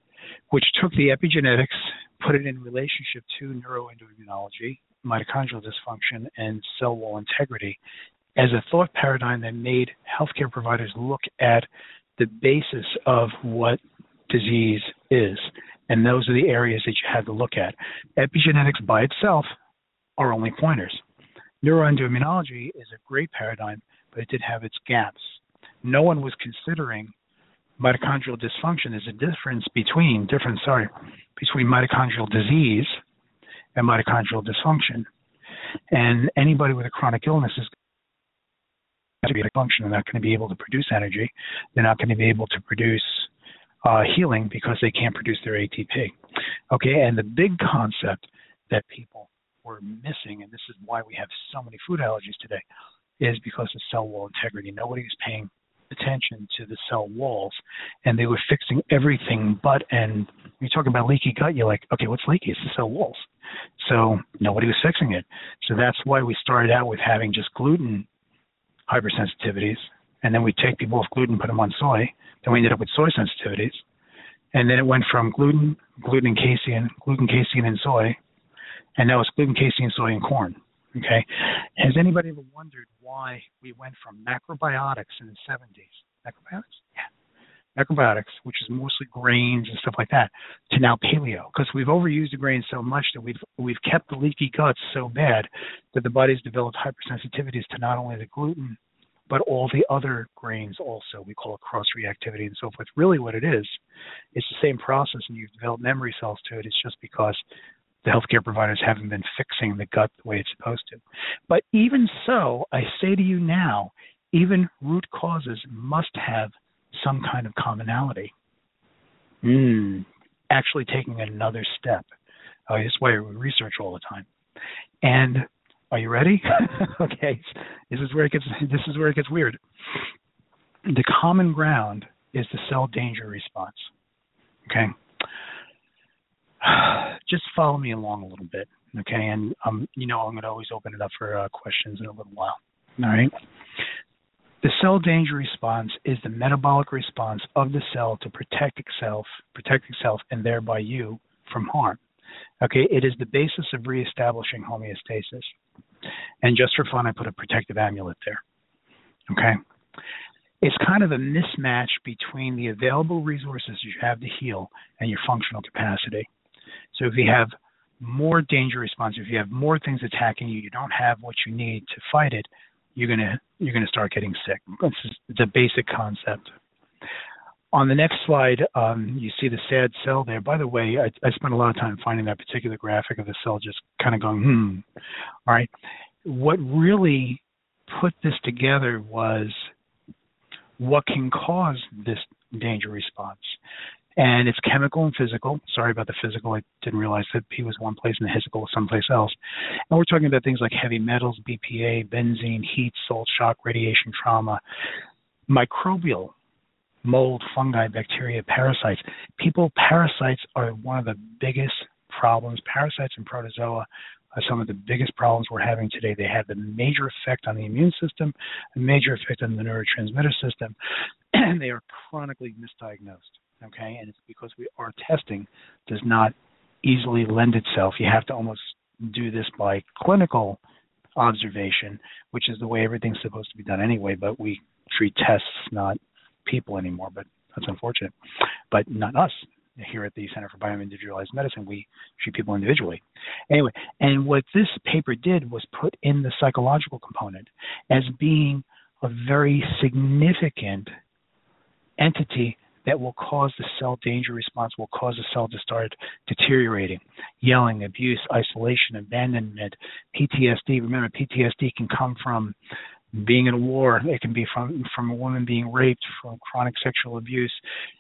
which took the epigenetics, put it in relationship to neuroendoimmunology, mitochondrial dysfunction, and cell wall integrity as a thought paradigm that made healthcare providers look at the basis of what disease is. And those are the areas that you had to look at. Epigenetics by itself are only pointers. Neuroendoimmunology is a great paradigm, but it did have its gaps. No one was considering mitochondrial dysfunction is a difference between different sorry between mitochondrial disease and mitochondrial dysfunction. And anybody with a chronic illness is going to be to function. They're not going to be able to produce energy. They're not going to be able to produce uh, healing because they can't produce their ATP. Okay, and the big concept that people were missing, and this is why we have so many food allergies today, is because of cell wall integrity. Nobody is paying attention to the cell walls, and they were fixing everything but. And you're talking about leaky gut, you're like, okay, what's leaky? It's the cell walls. So nobody was fixing it. So that's why we started out with having just gluten hypersensitivities, and then we take people off gluten, put them on soy. Then we ended up with soy sensitivities, and then it went from gluten, gluten and casein, gluten, casein, and soy, and now it's gluten, casein, soy, and corn. Okay, has anybody ever wondered why we went from macrobiotics in the 70s? Macrobiotics, yeah, macrobiotics, which is mostly grains and stuff like that, to now paleo because we've overused the grains so much that we've we've kept the leaky guts so bad that the body's developed hypersensitivities to not only the gluten but all the other grains also. We call it cross reactivity and so forth. Really, what it is, it's the same process, and you've developed memory cells to it. It's just because the healthcare providers haven't been fixing the gut the way it's supposed to. But even so, I say to you now, even root causes must have some kind of commonality. Mm, actually taking another step. Uh, that's why we research all the time. And are you ready? okay, this is where it gets this is where it gets weird. The common ground is the cell danger response. Okay, just follow me along a little bit. Okay, and um, you know I'm going to always open it up for uh, questions in a little while. All right. The cell danger response is the metabolic response of the cell to protect itself, protect itself, and thereby you from harm. Okay, it is the basis of reestablishing homeostasis. And just for fun, I put a protective amulet there. Okay, it's kind of a mismatch between the available resources you have to heal and your functional capacity. So if you have more danger response, if you have more things attacking you, you don't have what you need to fight it, you're gonna you're gonna start getting sick. It's a basic concept. On the next slide, um, you see the sad cell there. By the way, I, I spent a lot of time finding that particular graphic of the cell, just kind of going, hmm. All right. What really put this together was what can cause this danger response and it's chemical and physical. Sorry about the physical. I didn't realize that P was one place and the physical was someplace else. And we're talking about things like heavy metals, BPA, benzene, heat, salt, shock, radiation, trauma, microbial, mold, fungi, bacteria, parasites. People, parasites are one of the biggest problems. Parasites and protozoa are some of the biggest problems we're having today. They have a major effect on the immune system, a major effect on the neurotransmitter system, and they are chronically misdiagnosed okay? And it's because we our testing does not easily lend itself. You have to almost do this by clinical observation, which is the way everything's supposed to be done anyway. But we treat tests, not people anymore. But that's unfortunate. But not us here at the Center for Bioindividualized Medicine. We treat people individually. Anyway, and what this paper did was put in the psychological component as being a very significant entity that will cause the cell danger response, will cause the cell to start deteriorating. Yelling, abuse, isolation, abandonment, PTSD. Remember, PTSD can come from being in a war, it can be from, from a woman being raped, from chronic sexual abuse.